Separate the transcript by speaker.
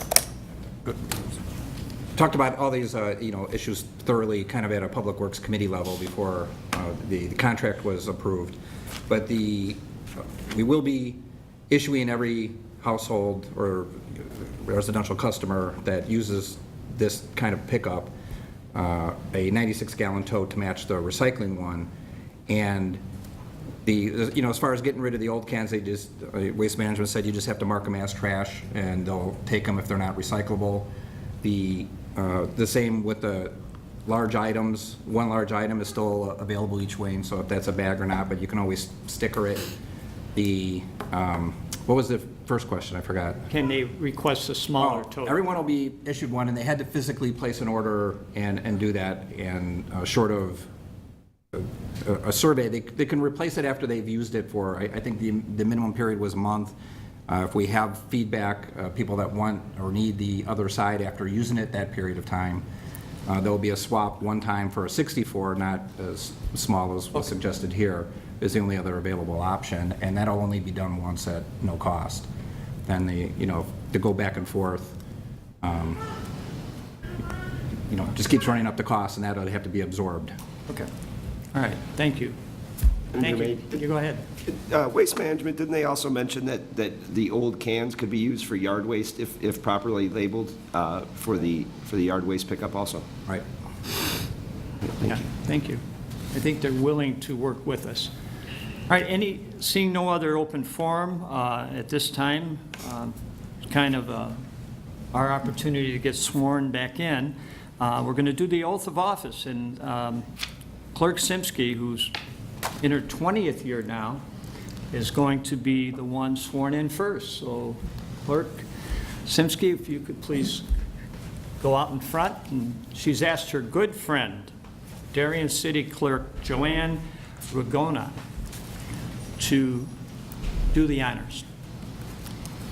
Speaker 1: talked about all these, uh, you know, issues thoroughly, kind of at a Public Works Committee level before uh, the the contract was approved, but the, we will be issuing every household or residential customer that uses this kind of pickup uh, a 96-gallon tow to match the recycling one, and the, you know, as far as getting rid of the old cans, they just, uh, Waste Management said you just have to mark them as trash, and they'll take them if they're not recyclable. The, uh, the same with the large items, one large item is still available each way, and so if that's a bag or not, but you can always sticker it. The, um, what was the first question? I forgot. Oh,
Speaker 2: Can they request a smaller total?
Speaker 1: Everyone will be issued one, and they had to physically place an order and, and do that, and uh, short of uh, a survey, they, they can replace it after they've used it for, I, I think the, the minimum period was a month. Uh, If we have feedback, uh, people that want or need the other side after using it that period of time, uh, there'll be a swap one time for a 64, not as small as was suggested here, is the only other available option, and that'll only be done once at no cost. Then the, you know, to go back and forth, um, you know, just keeps running up the cost, and that'll have to be absorbed.
Speaker 2: Okay. All right, thank you. Thank you. You go ahead.
Speaker 3: Uh, Waste management, didn't they also mention that, that the old cans could be used for yard waste if, if properly labeled uh, for the, for the yard waste pickup also?
Speaker 1: Right.
Speaker 2: Yeah, thank you. I think they're willing to work with us. All right, any, seeing no other open forum uh, at this time, um, it's kind of uh, our opportunity to get sworn back in, Uh, we're going to do the oath of office, and um, Clerk Simsky, who's in her 20th year now, is going to be the one sworn in first. So Clerk Simsky, if you could please go out in front, and she's asked her good friend, Darien City Clerk Joanne Ragona, to do the honors.